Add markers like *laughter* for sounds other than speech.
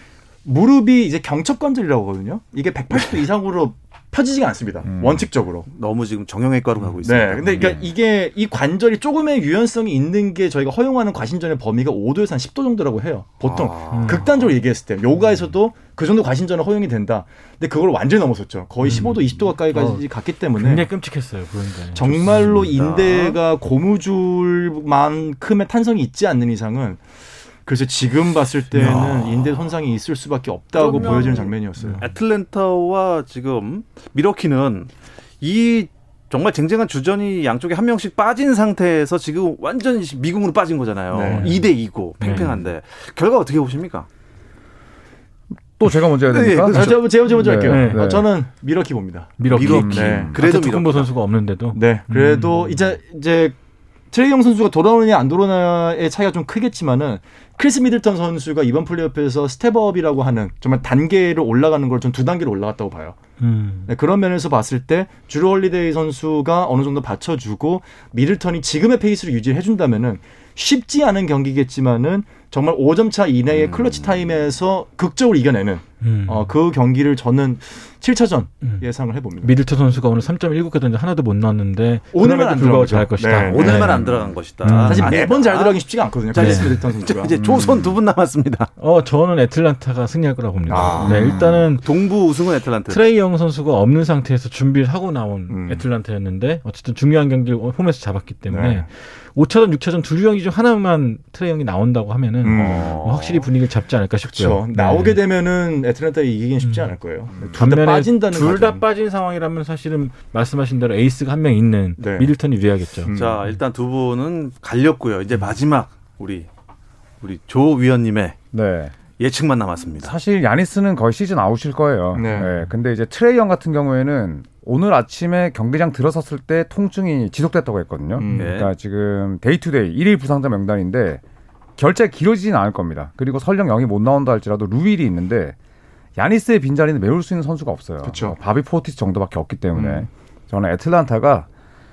무릎이 이제 경첩 관절이라고 하거든요. 이게 180도 *laughs* 이상으로 펴지지가 않습니다. 음. 원칙적으로. 너무 지금 정형외과로 가고 있습니다. 네. 근데 그러니까 이게 이 관절이 조금의 유연성이 있는 게 저희가 허용하는 과신전의 범위가 5도에서 한 10도 정도라고 해요. 보통 아. 극단적으로 얘기했을 때 요가에서도 그 정도 과신전은 허용이 된다. 근데 그걸 완전히 넘어섰죠. 거의 15도, 20도 가까이까지 갔기 때문에 굉장히 끔찍했어요. 그런데. 정말로 좋습니다. 인대가 고무줄만큼의 탄성이 있지 않는 이상은 그래서 지금 봤을 때는 인대 손상이 있을 수밖에 없다고 보여지는 장면이었어요. 애틀랜타와 지금 미러키는 이 정말 쟁쟁한 주전이 양쪽에 한 명씩 빠진 상태에서 지금 완전히 미궁으로 빠진 거잖아요. 네. 2대 2고 팽팽한데 결과 어떻게 보십니까? 또 제가 먼저 해야 네, 됩니까? 그렇죠. 아, 제가, 제가 먼저 할게요. 네, 네. 어, 저는 미러키 봅니다. 미러키. 미러키. 네. 그래도 그래도 콤보 미러키다. 선수가 없는데도. 네. 그래도 이제 이제 트레이영 선수가 돌아오느냐 안 돌아오느냐의 차이가 좀 크겠지만은 크리스 미들턴 선수가 이번 플레이오프에서 스텝업이라고 하는 정말 단계를 올라가는 걸 좀 두 단계로 올라갔다고 봐요. 음. 네, 그런 면에서 봤을 때 주루 홀리데이 선수가 어느 정도 받쳐주고 미들턴이 지금의 페이스를 유지해 준다면은 쉽지 않은 경기겠지만은 정말 5점 차 이내의 클러치 타임에서 극적으로 이겨내는 음. 어, 그 경기를 저는 7차전 음. 예상을 해봅니다. 미들턴 선수가 오늘 3.19개 던져 하나도 못 넣었는데 오늘만 안 불구하고 들어가죠. 잘할 것이다. 네. 오늘만 네. 안 들어간 것이다. 음. 사실. 매번 잘 들어가기 쉽지가 않거든요. 네. 크리스 미들턴 선수가. 이제 조선 두 분 남았습니다. 어, 저는 애틀란타가 승리할 거라고 봅니다. 아. 네, 일단은 동부 우승은 애틀란타. 트레이 영 선수가 없는 상태에서 준비를 하고 나온 음. 애틀란타였는데 어쨌든 중요한 경기를 홈에서 잡았기 때문에 네. 5차전, 6차전 두 경기 중 하나만 트레이 영이 나온다고 하면은 음. 어, 확실히 분위기를 잡지 않을까 싶고요. 그렇죠. 네. 나오게 되면은 애틀랜타 이기긴 쉽지 음. 않을 거예요. 둘다 반면에 빠진다는 둘 다. 빠진 상황이라면 사실은 말씀하신 대로 에이스가 한 명 있는 네. 미들턴이 유리하겠죠. 음. 자, 일단 두 분은 갈렸고요. 이제 마지막 우리 우리 조 위원님의 네. 예측만 남았습니다. 사실 야니스는 거의 시즌 아웃일 거예요. 네. 네. 근데 이제 트레이 형 같은 경우에는 오늘 아침에 경기장 들어섰을 때 통증이 지속됐다고 했거든요. 음. 네. 그러니까 지금 데이투데이 일일 부상자 명단인데 결제 길어지진 않을 겁니다. 그리고 설령 영이 못 나온다 할지라도 루일이 있는데 야니스의 빈자리는 메울 수 있는 선수가 없어요. 그쵸. 어, 바비 포티스 정도밖에 없기 때문에 음. 저는 애틀란타가